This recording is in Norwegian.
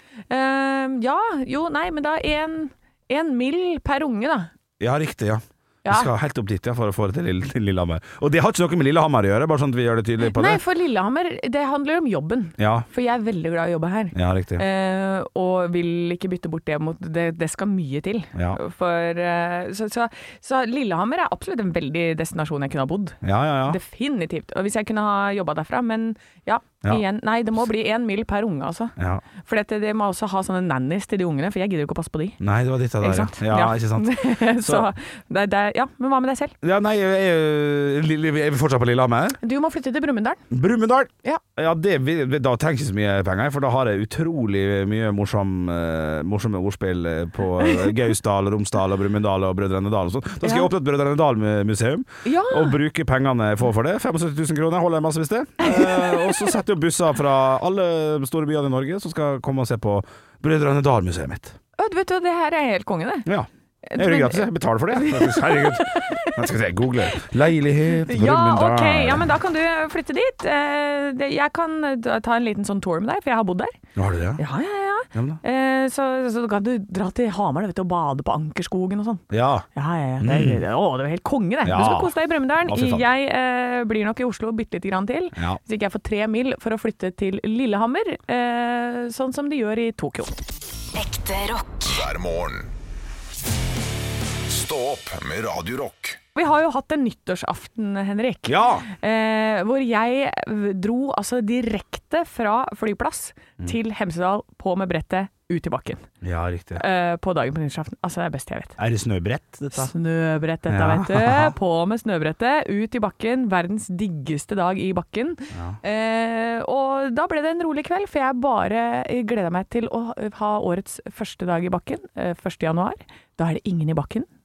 Ehm, ja, jo, nei, men da en, en mil per unge, da. Ja, riktig, ja. Vi Ja. skal helt opp dit ja, for å få det til Lill- til Lillehammer. Og det har ikke noe med Lillehammer å gjøre, bare sånn at vi gjør det tydelig på det. Nei, for Lillehammer, det handler om jobben. Ja, For jeg er veldig glad i å jobbe her. ja riktig. Eh, og vil ikke bytte bort det mot Det, det skal mye til. Ja. For, eh, så, så, så Lillehammer er absolutt en veldig destinasjon jeg kunne ha bodd. Ja, ja, ja. Definitivt. Og hvis jeg kunne ha jobba derfra, men ja, Ja. igjen. Nei, det må bli én mil per unge, altså. ja. For dette, det må også ha sånne nannies til de ungene, for jeg gidder jo ikke å passe på de. Nei, det var ditt av det. Ikke sant? Ja. ja, ikke sant. så det, det, ja, men hva med deg selv? Ja, nei, jeg, jeg, Lille- jeg er fortsatt på Lillehammer. Du må flytte til Brumunddal. Brumunddal! Ja. det, vil- da trenger jeg ikke så mye penger, for da har jeg utrolig mye morsom, eh, morsomme ordspill eh, på eh, Gausdal, Romsdal og Brumunddal og Brødrene Dal og sånn. Da skal Ja. jeg åpne et Brødrene Dal-museum Ja! og bruke pengene jeg får for det. 75 000 kroner holder jeg massevis til. Eh, og så setter jeg opp busser fra alle store byene i Norge som skal komme og se på Brødrene Dal-museet mitt. Å, du vet du, det her er helt konge, det. Ja. Jeg gjør det gratis, jeg betaler for det. Herregud. Men skal vi se, google leilighet Ja, Brumunddal. ok. Ja, men da kan du flytte dit. Eh, det- Jeg kan da ta en liten sånn tour med deg, for jeg har bodd der. Har du det? Ja, Ja, ja, ja. ja, men da. Eh, Så, så kan du dra til Hamar vet du, og bade på Ankerskogen og sånn. ja. Ja, ja, ja. Det, det, å, det var helt konge, det. Du Ja. skal kose deg i Brumunddal. Å, fy faen. Jeg eh, blir nok i Oslo bitte lite grann til. ja. Hvis ikke jeg får tre mil for å flytte til Lillehammer, eh, sånn som de gjør i Tokyo. Ekte rock. hver morgen. Stå opp med Radio Rock. Vi har jo hatt en nyttårsaften, Henrik. Ja! Eh, hvor jeg dro altså direkte fra flyplass Mm. til Hemsedal, på med brettet, ut i bakken. Ja, riktig. Eh, på dagen på nyttårsaften. Altså, det er det beste jeg vet. Er det snøbrett, dette? Snøbrett dette, Ja. vet du. På med snøbrettet, ut i bakken. Verdens diggeste dag i bakken. Eh, og da ble det en rolig kveld, for jeg bare gleda meg til å ha årets første dag i bakken. Eh, 1. januar. Da er det ingen i bakken.